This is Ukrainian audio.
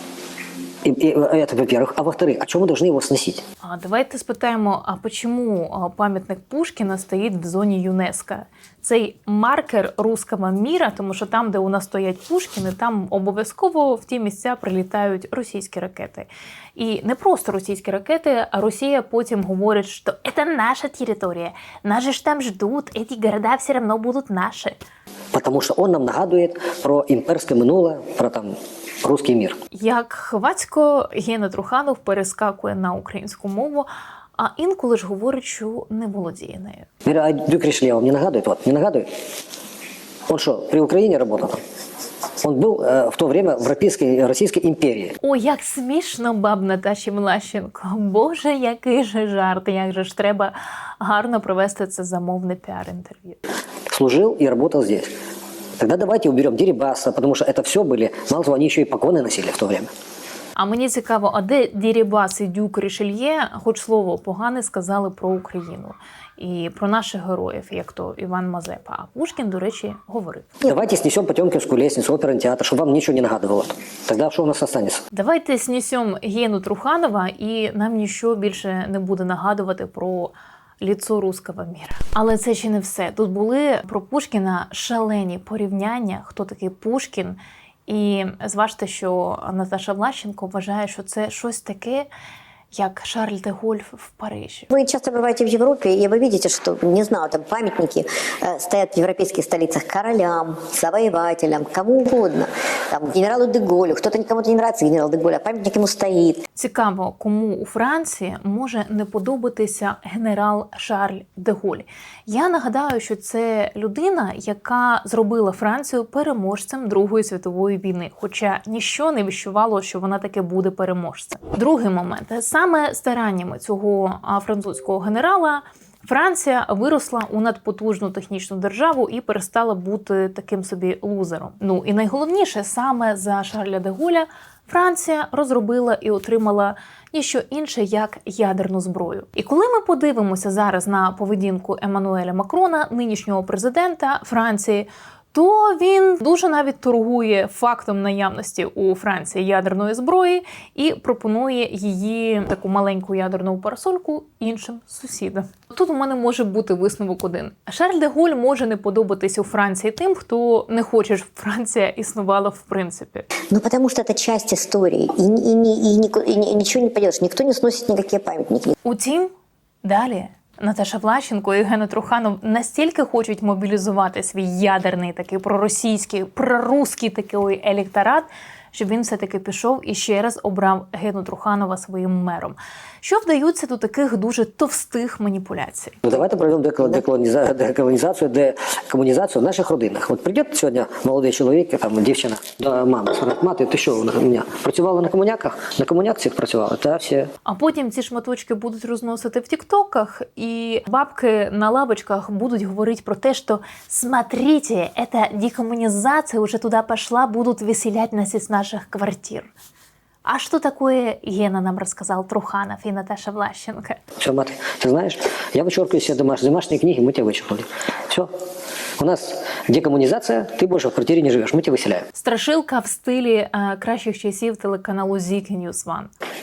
И, и, это во-первых. А во-вторых, а чем мы должны его сносить? А давайте спитаємо, а почему пам'ятник Пушкіна стоїть в зоні ЮНЕСКО? Цей маркер руского міра, тому що там, де у нас стоять Пушкіни, там обов'язково в ті місця прилітають російські ракети. І не просто російські ракети, а Росія потім говорить, що це наша територія, нас же ж там ждуть, ці міста все одно будуть наші. Тому що він нам нагадує про імперське минуле, про там Руський мір. Як Хвацько Гена Труханов перескакує на українську мову. А інколи ж говорить, що не володіє нею. А Дюкріш вам не нагадує? От, не нагадує? Он що, при Україні працював? Он був э, в то время в Російській, Російській імперії. О, як смішно, баб Наташі Млащенко. Боже, який же жарт, як же ж треба гарно провести це замовне піар-інтерв'ю. Служив і працював здесь. Тогда давайте уберем Дерибаса, потому что это все были, мало того, они еще и поклоны носили в то время. А мені цікаво, а де Дірібас і Дюк Рішельє, хоч слово погане сказали про Україну і про наших героїв, як то Іван Мазепа. А Пушкін, до речі, говорив: Давайте снесем Потьомкінську лестницю, оперний театр, щоб вам нічого не нагадувало. Тоді що у нас останеться? Давайте снесем гену Труханова, і нам нічого більше не буде нагадувати про ліцо руского міра. Але це ще не все. Тут були про Пушкіна шалені порівняння, хто такий Пушкін. І зважте, що Наташа Влащенко вважає, що це щось таке, як Шарль де Гольф в Париже. Вы часто бываете в Европе, и вы видите, что, не знаю, там памятники э, стоят в европейских столицах королям, завоевателям, кому угодно. Там генералу де Голю, кто-то кому-то не нравится генерал де Голь, а памятник ему стоит. Цікаво, кому у Франції може не подобатися генерал Шарль де Голь. Я нагадаю, що це людина, яка зробила Францію переможцем Другої світової війни, хоча ніщо не відчувало, що вона таке буде переможцем. Другий момент саме стараннями цього французького генерала. Франція виросла у надпотужну технічну державу і перестала бути таким собі лузером. Ну і найголовніше, саме за Шарля де Голля Франція розробила і отримала ніщо інше як ядерну зброю. І коли ми подивимося зараз на поведінку Еммануеля Макрона, нинішнього президента Франції. То він дуже навіть торгує фактом наявності у Франції ядерної зброї і пропонує її таку маленьку ядерну парасольку іншим сусідам. Тут у мене може бути висновок один: Шарль де Голь може не подобатись у Франції тим, хто не хоче, щоб Франція існувала в принципі. Ну, потому что это часть истории, и, и, и, и, нику- и ни- ничего не поделаешь, никто не сносит никакие памятники. Утім, далі Наташа Влащенко і Євгена Труханов настільки хочуть мобілізувати свій ядерний такий проросійський, прорусський такий електорат, щоб він все-таки пішов і ще раз обрав Гену Труханова своїм мером. Що вдаються до таких дуже товстих маніпуляцій? Ну давайте проведем декол- деколониза- деколонизацию, декоммунизацию в наших родинах. Вот придет сьогодні молодий чоловік, там дівчина до мами, мати, ти що у мене? Працювала на комуняках? На комунякцях працювала? Та все. А потім ці шматочки будуть розносити в тіктоках, і бабки на лавочках будуть говорити про те, що смотрите, эта декоммунизация уже туда пошла, будут выселять нас из наших квартир. А что такое Гена нам рассказал Труханов и Наташа Влащенко? Все, мат, ты знаешь, я вычеркиваю все домашние, домашние книги, мы тебя вычеркнули. Все. У нас декомунізація, ти більше в квартирі не живеш, ми тебе виселяємо. Страшилка в стилі а, кращих часів телеканалу ZK News One.